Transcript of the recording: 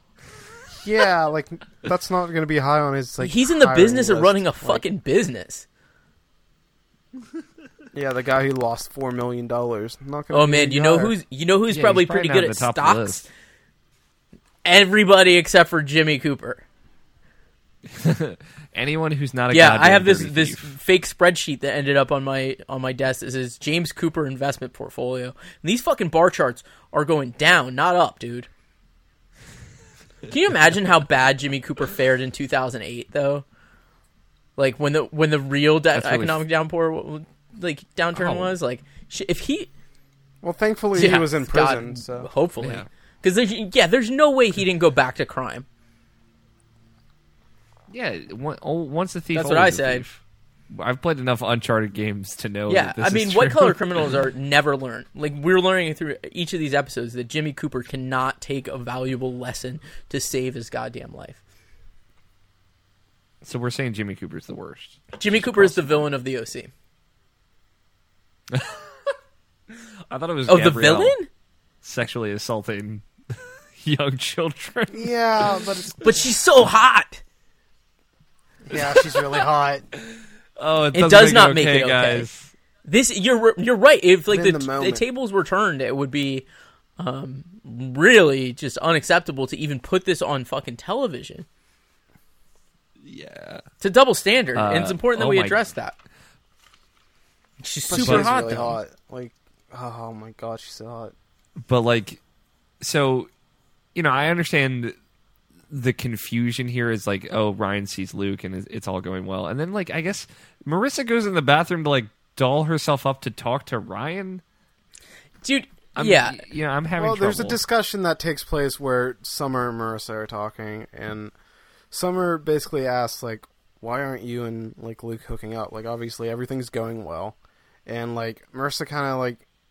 Yeah, like that's not going to be high on his like. He's in the hiring business of list. running a Like, fucking business. yeah, the guy who lost four million dollars. Oh man, you know who's you know who's Yeah, probably he's probably pretty not good at at the top of the stocks. list. Everybody except for Jimmy Cooper. Anyone who's not a yeah, I goddamn have this dirty this thief. fake spreadsheet that ended up on my on my desk. This is James Cooper investment portfolio. And these fucking bar charts are going down, not up, dude. Can you imagine how bad Jimmy Cooper fared in 2008 though? Like when the when the real de- really economic downpour w- w- like downturn Oh. was like sh- if he Well, thankfully yeah, he was in God, prison. so hopefully Yeah. because there's yeah there's no way he didn't go back to crime. Yeah, one, oh, once a thief. That's what I always a said. thief. I've played enough Uncharted games to know. Yeah, that Oh, this I is mean, true. white collar criminals are never learned. Like we're learning through each of these episodes that Jimmy Cooper cannot take a valuable lesson to save his goddamn life. so we're saying Jimmy Cooper's the worst. Jimmy Cooper is the villain of the OC. I thought it was Of the Gabrielle villain? sexually assaulting young children. yeah, but it's, But she's so hot. yeah, she's really hot. Oh, it, It doesn't does not make make it okay. guys. This you're you're right. If like the, In the the, moment. tables were turned, it would be um, really just unacceptable to even put this on fucking television. Yeah. It's a double standard, and it's Uh, important that oh we my- address that. She's But super she's hot really though. hot. Like, oh my god, she's so hot. but like so you know i understand the confusion here is like oh ryan sees luke and it's- it's all going well and then like i guess marissa goes in the bathroom to like doll herself up to talk to ryan dude. I'm, yeah, you know i'm having Well, there's a trouble. discussion that takes place where Summer and Marissa are talking, and Summer basically asks like, "Why aren't you and like Luke hooking up? Like, obviously everything's going well," and like Marissa kind of like